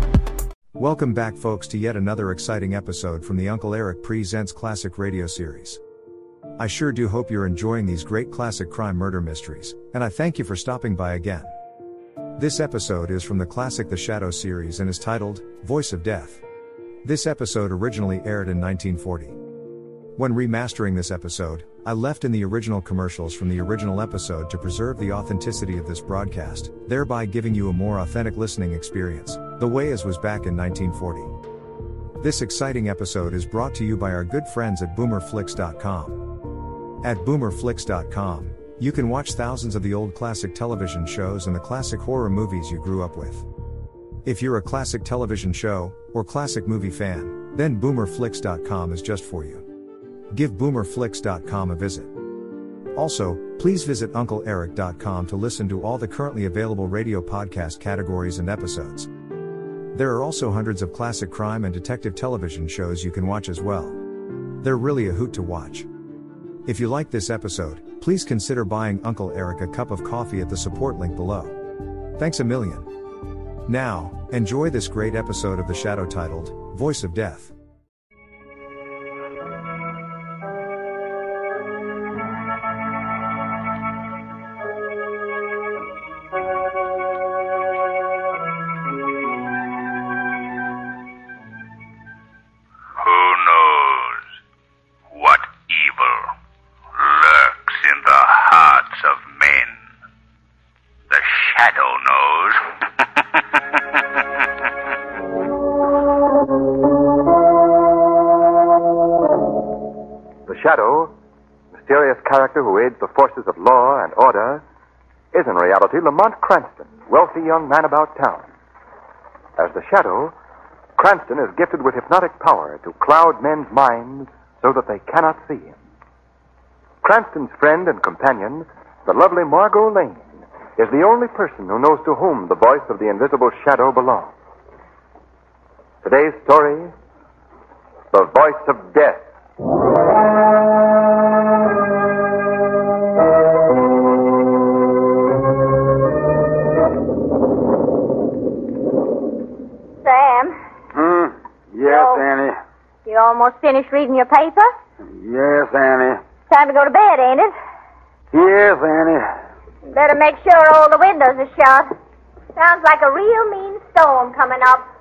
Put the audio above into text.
Welcome back, folks, to yet another exciting episode from the Uncle Eric Presents Classic Radio Series. I sure do hope you're enjoying these great classic crime murder mysteries, and I thank you for stopping by again. This episode is from the classic The Shadow series and is titled Voice of Death. This episode originally aired in 1940. When remastering this episode, I left in the original commercials from the original episode to preserve the authenticity of this broadcast, thereby giving you a more authentic listening experience, the way as was back in 1940. This exciting episode is brought to you by our good friends at boomerflix.com. At boomerflix.com, you can watch thousands of the old classic television shows and the classic horror movies you grew up with. If you're a classic television show or classic movie fan, then boomerflix.com is just for you. Give boomerflix.com a visit. Also, please visit uncleeric.com to listen to all the currently available radio podcast categories and episodes. There are also hundreds of classic crime and detective television shows you can watch as well. They're really a hoot to watch. If you like this episode, please consider buying Uncle Eric a cup of coffee at the support link below. Thanks a million. Now, enjoy this great episode of The Shadow titled Voice of Death. Who knows what evil lurks in the hearts of men? The shadow knows. The Shadow, mysterious character who aids the forces of law and order, is in reality Lamont Cranston, wealthy young man about town. As the Shadow, Cranston is gifted with hypnotic power to cloud men's minds so that they cannot see him. Cranston's friend and companion, the lovely Margot Lane, is the only person who knows to whom the voice of the invisible Shadow belongs. Today's story The Voice of Death. Sam, Hmm? Yes, No. Annie. you almost finished reading your paper? Yes, Annie. Time to go to bed, ain't it? Yes, Annie. Better make sure all the windows are shut. Sounds like a real mean storm coming up.